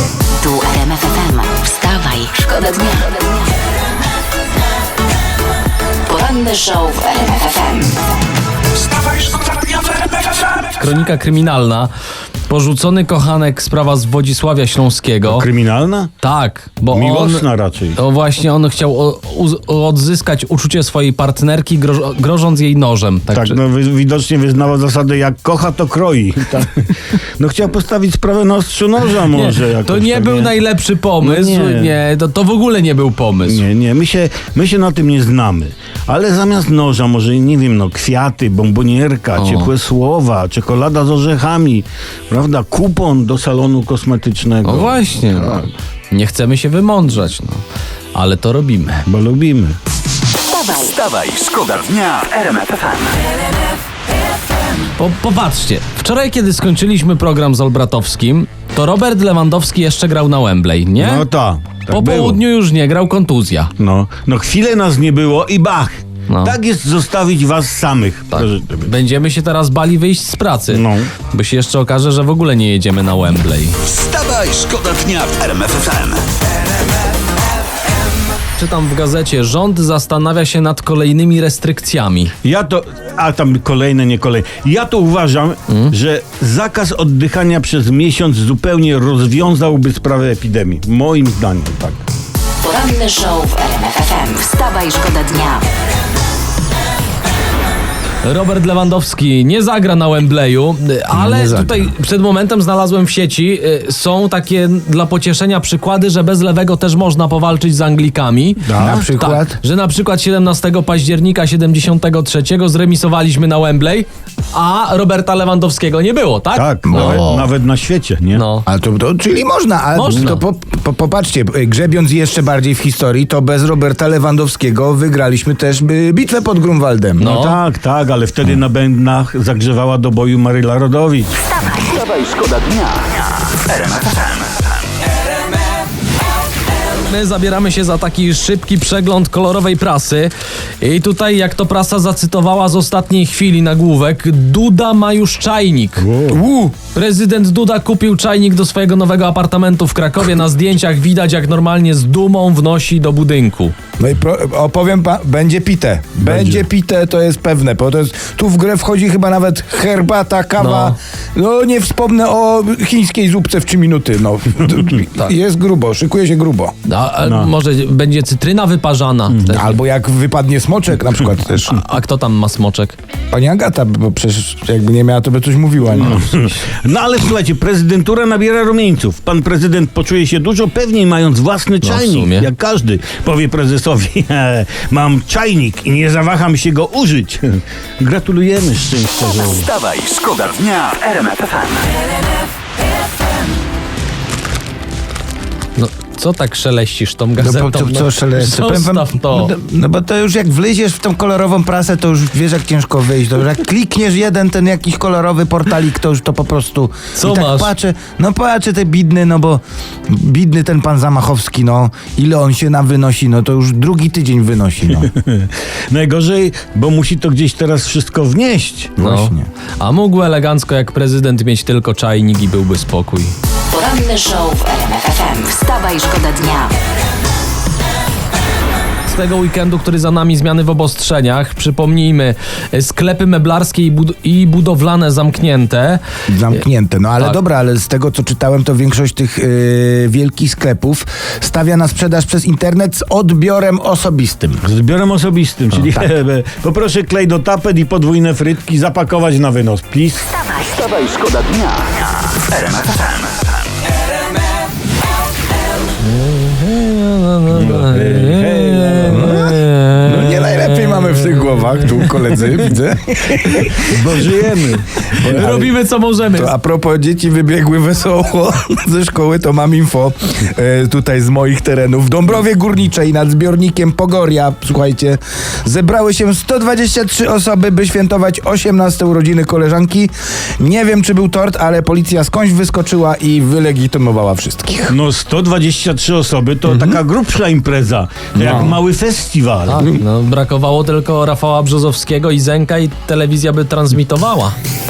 Tu RMF FM. Wstawaj, szkoda dnia. Poranny show w RMF FM. Wstawaj, szkoda dnia w RMF FM. Kronika kryminalna. Porzucony kochanek sprawa z Wodzisławia Śląskiego. Kryminalna? tak, bo Miłosna on, raczej. To właśnie on chciał o, odzyskać uczucie swojej partnerki, groż, grożąc jej nożem. Tak, Także- no wy- widocznie wyznawał zasadę jak kocha, to kroi. Tak. No chciał postawić sprawę na ostrzu noża może. nie, jakoś to nie tak, był najlepszy pomysł. No nie. nie, to, to w ogóle nie był pomysł. Nie, nie, my się, my się na tym nie znamy. Ale zamiast noża może, nie wiem, no kwiaty, bombonierka, O. ciepłe słowa, czekolada z orzechami, prawda, kupon do salonu kosmetycznego. No właśnie. No. Nie chcemy się wymądrzać, no. ale to robimy. Bo lubimy. Wstawaj, Wstawaj, szkoda dnia w RMF FM. Po, popatrzcie, wczoraj kiedy skończyliśmy program z Olbratowskim, to Robert Lewandowski jeszcze grał na Wembley, nie? No ta, tak po było. południu już nie grał, kontuzja. No, no chwilę nas nie było i bach. No. Tak jest zostawić was samych. Tak. Będziemy się teraz bali wyjść z pracy. No. Bo się jeszcze okaże, że w ogóle nie jedziemy na Wembley. Wstawaj, szkoda dnia w RMF FM. Czytam w gazecie, rząd zastanawia się nad kolejnymi restrykcjami. Ja to, a tam kolejne, nie kolejne. Ja to uważam, Hmm? że zakaz oddychania przez miesiąc zupełnie rozwiązałby sprawę epidemii. Moim zdaniem, tak. poranny show w RMF FM. Wstawaj, szkoda dnia. Robert Lewandowski nie zagra na Wembleyu, ale tutaj przed momentem znalazłem w sieci, y, są takie dla pocieszenia przykłady, że bez lewego też można powalczyć z Anglikami. Na przykład? Tak, że na przykład 17 października 73 zremisowaliśmy na Wembley, a Roberta Lewandowskiego nie było, tak? Tak, No. nawet, nawet na świecie, nie? No. Ale to, to, czyli można, ale Można. to po, po, popatrzcie, grzebiąc jeszcze bardziej w historii, to bez Roberta Lewandowskiego wygraliśmy też y, bitwę pod Grunwaldem. No No. tak, tak, ale wtedy na bębnach zagrzewała do boju Maryla Rodowicz. Wstawaj, szkoda dnia w RMF FM. My zabieramy się za taki szybki przegląd kolorowej prasy. I tutaj, jak to prasa zacytowała z ostatniej chwili nagłówek, Duda ma już czajnik. U, Prezydent Duda kupił czajnik do swojego nowego apartamentu w Krakowie. Na zdjęciach widać, jak normalnie z dumą wnosi do budynku. No i pro, opowiem pa, będzie pite. Będzie. pite, to jest pewne, bo to jest, tu w grę wchodzi chyba nawet herbata, kawa. No, nie wspomnę o chińskiej zupce w 3 minuty. No, Tak. Jest grubo, szykuje się grubo. A, a No. może będzie cytryna wyparzana? wtedy? Albo jak wypadnie smoczek na przykład też. A, a kto tam ma smoczek? Pani Agata, bo przecież jakby nie miała, to by coś mówiła. Nie? No ale słuchajcie, prezydentura nabiera rumieńców. Pan prezydent poczuje się dużo pewniej, mając własny No, czajnik, sumie. jak każdy. Powie prezesowi, "E, mam czajnik i nie zawaham się go użyć. Gratulujemy szczęściarzowi. Wstawaj, szkoda dnia w RMF co tak szeleścisz tą No gazetą? po co, co wam- Zostaw to. No, no bo to już jak wleziesz w tą kolorową prasę, to już wiesz jak ciężko wyjść. To już jak klikniesz jeden ten jakiś kolorowy portalik, to już to po prostu... Co I tak masz? patrzę, no patrzę te bidny, no bo bidny ten pan Zamachowski, no ile on się nam wynosi, no to już drugi tydzień wynosi, no. Najgorzej, bo musi to gdzieś teraz wszystko wnieść. No. Właśnie. A mógł elegancko jak prezydent mieć tylko czajnik i byłby spokój. Poranny show w RMF FM. Wstawaj, szkoda dnia. Z tego weekendu, który za nami zmiany w obostrzeniach, przypomnijmy, sklepy meblarskie i, bud- i budowlane zamknięte. Zamknięte. No ale Tak. dobra, ale z tego co czytałem, to większość tych yy, wielkich sklepów stawia na sprzedaż przez internet z odbiorem osobistym. Z zbiorem osobistym, czyli tak. poproszę klej do tapet i podwójne frytki zapakować na wynos. Plis. Wstawaj, szkoda dnia w Meu bem. Głowach, tu koledzy, widzę. Bo żyjemy. Robimy co możemy. To a propos dzieci wybiegły wesoło ze szkoły, to mam info e, tutaj z moich terenów. W Dąbrowie Górniczej nad zbiornikiem Pogoria, słuchajcie, zebrały się 123 osoby, by świętować 18 urodziny koleżanki. Nie wiem, czy był tort, ale policja skądś wyskoczyła i wylegitymowała wszystkich. No 123 osoby to taka grubsza impreza. To jak mały festiwal. Tak, no, brakowało tylko Rafała Brzozowskiego i Zenka i telewizja by transmitowała.